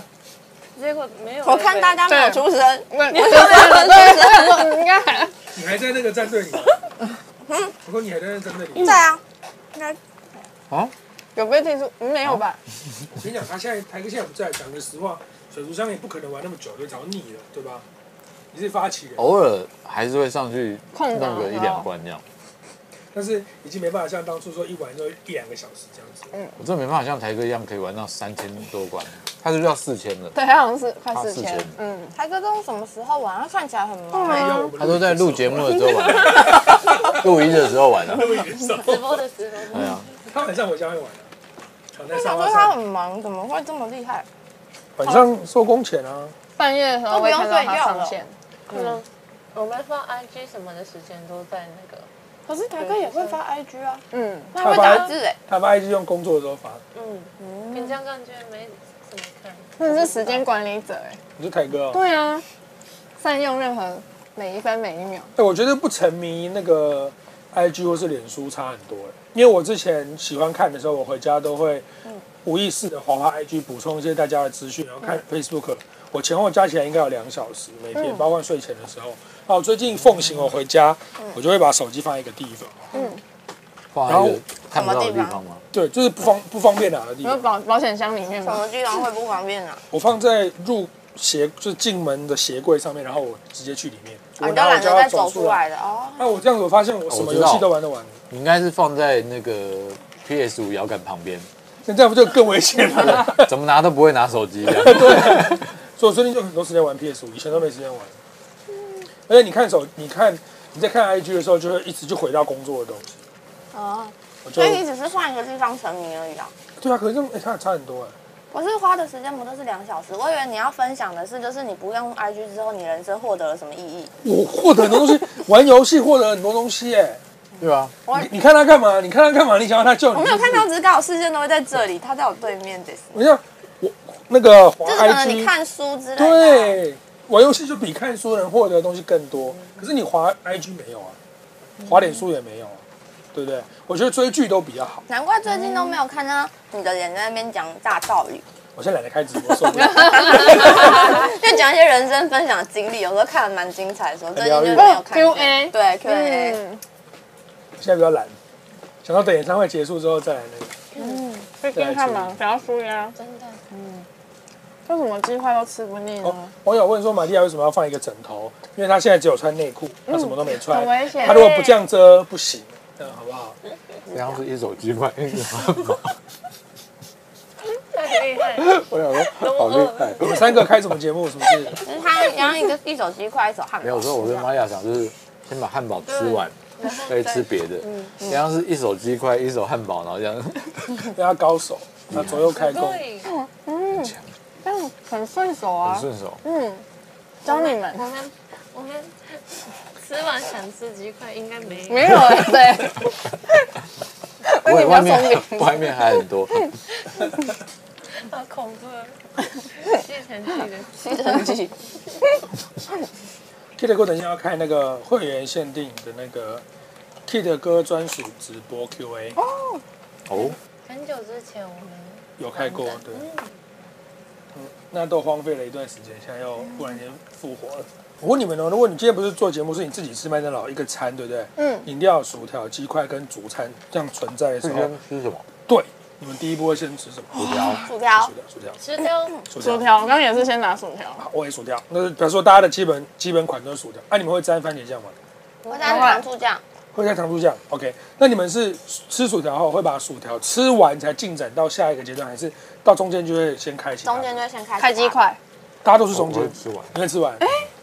结果没有回。我看大家没有出声，我就这样，对，我想说应该还你还在那个战队里吗？我说你还在那个战队里。在啊，应该啊？有被听出没有吧？我跟你讲，他现在台哥现在不在，讲个实话，水族箱也不可能玩那么久，就找你了，对吧？你是发起人，偶尔还是会上去空档弄个的时一候两关这样。但是已经没办法像当初说一玩就一两个小时这样子。我真的没办法像台哥一样可以玩到三千多关，他是不是要四千了？对，好像是快啊四千4000，嗯，台哥都什么时候玩？他看起来很忙那欸。要我们他都在录节目的时候玩，录音的时候玩的。录影的时候直播的直播，对啊，他晚上回家会玩的，躺在我沙想发说他上。很忙，怎么会这么厉害？晚上收工前啊。半夜的时候我也看到他上线，可能我们放 IG 什么的时间都在那个，可是台哥也会发 IG 啊，嗯，他会打字哎，他把 IG 用工作的时候发的，嗯，平常感觉没怎么看。真的是时间管理者哎，你是凯哥哦。对啊，善用任何每一分每一秒，哎，我觉得不沉迷那个 IG 或是脸书差很多哎，因为我之前喜欢看的时候，我回家都会嗯无意识的滑滑 IG 补充一些大家的资讯，然后嗯看 Facebook。我前后加起来应该有两小时，每天包括睡前的时候。然后我最近奉行我回家，嗯我就会把手机放在一个地方，放然在后一个看不到的地方吗？对，就是不方不方便拿的地你说方，保保险箱里面什吗？么地方会不方便啊？我放在入鞋就是进门的鞋柜上面，然后我直接去里面，啊，我你就拿我懒就得再要走走出出来。来的哦。啊那我这样子，我发现我什么游戏都玩得完。你应该是放在那个 PS 五摇杆旁 边，那这样不就更危险了？ 怎么拿都不会拿手机 这样。所以我最近就很多时间玩 PS 五，以前都没时间玩。而且你看手，你看你在看 IG 的时候，就会一直就回到工作的东西。哦，我就所以你只是换一个地方沉迷而已啊。对啊，可是这么、欸、差差很多哎、可是花的时间不都是两小时？我以为你要分享的是，就是你不用 IG 之后，你人生获得了什么意义？我获得很多东西，玩游戏获得很多东西哎、对啊，你你看他干嘛？你看他干嘛？你想要他救你？我没有看到，只是刚好视线都会在这里，他在我对面这是。我像我那个滑就是可能你 IG，看书之类的。，嗯对，玩游戏就比看书人获得的东西更多。可是你滑 IG 没有啊？滑脸书也没有啊，对不对？我觉得追剧都比较好。难怪最近都没有看到你的脸在那边讲大道理，我现在懒得开直播，受 不了。就讲一些人生分享的经历，有时候看的蛮精彩的时候，最近就疗愈没有看见。 Q&A 对 Q&A，哦嗯，现在比较懒，想到等演唱会结束之后再来那个。最近看嘛，不要输呀。真的，嗯为什么鸡块都吃不腻哦呢？，网友问说玛利亚为什么要放一个枕头？因为她现在只有穿内裤，她什么都没穿，嗯很危险她如果不这样遮不行，嗯，好不 好？这样是一手机卖，太厉害了，我想说好厉害。我们三个开什么节目？是不是？就是嗯他然后一个一手鸡块，一手汉堡。没有，所以我跟玛利亚想就是先把汉堡吃完，再吃别的。这样是一手鸡块，一手汉堡，然后这样。对她高手，她左右开弓，对，但是很顺手啊很。顺手，嗯，教你们我们我们吃完想吃鸡块应该没有没有哎，对，我你比较外聪面 外面还很多，好恐怖了，吸尘器的吸尘器， Kid 哥等一下要开那个会员限定的那个 Kid 哥专属直播 Q&A，哦，很久之前我们有开过嗯，对。嗯那都荒废了一段时间，现在又忽然间复活了。我问你们哦，如果你今天不是做节目，是你自己吃麦当劳一个餐，对不对？嗯饮料、薯条、鸡块跟主餐这样存在的时这候边，吃什么？对，你们第一波先吃什么？薯条，薯条薯，条，薯条，吃掉薯薯条。条，我刚刚也是先拿薯条，好我也薯条，那是比方说大家的基本基本款都是薯条。哎、你们会沾番茄酱吗？我在糖醋酱，会加糖醋酱，OK？那你们是吃薯条后会把薯条吃完才进展到下一个阶段，还是到中间就会先开启它？中间就先开开鸡，块，大家都是中间哦我会吃完你会吃完。哎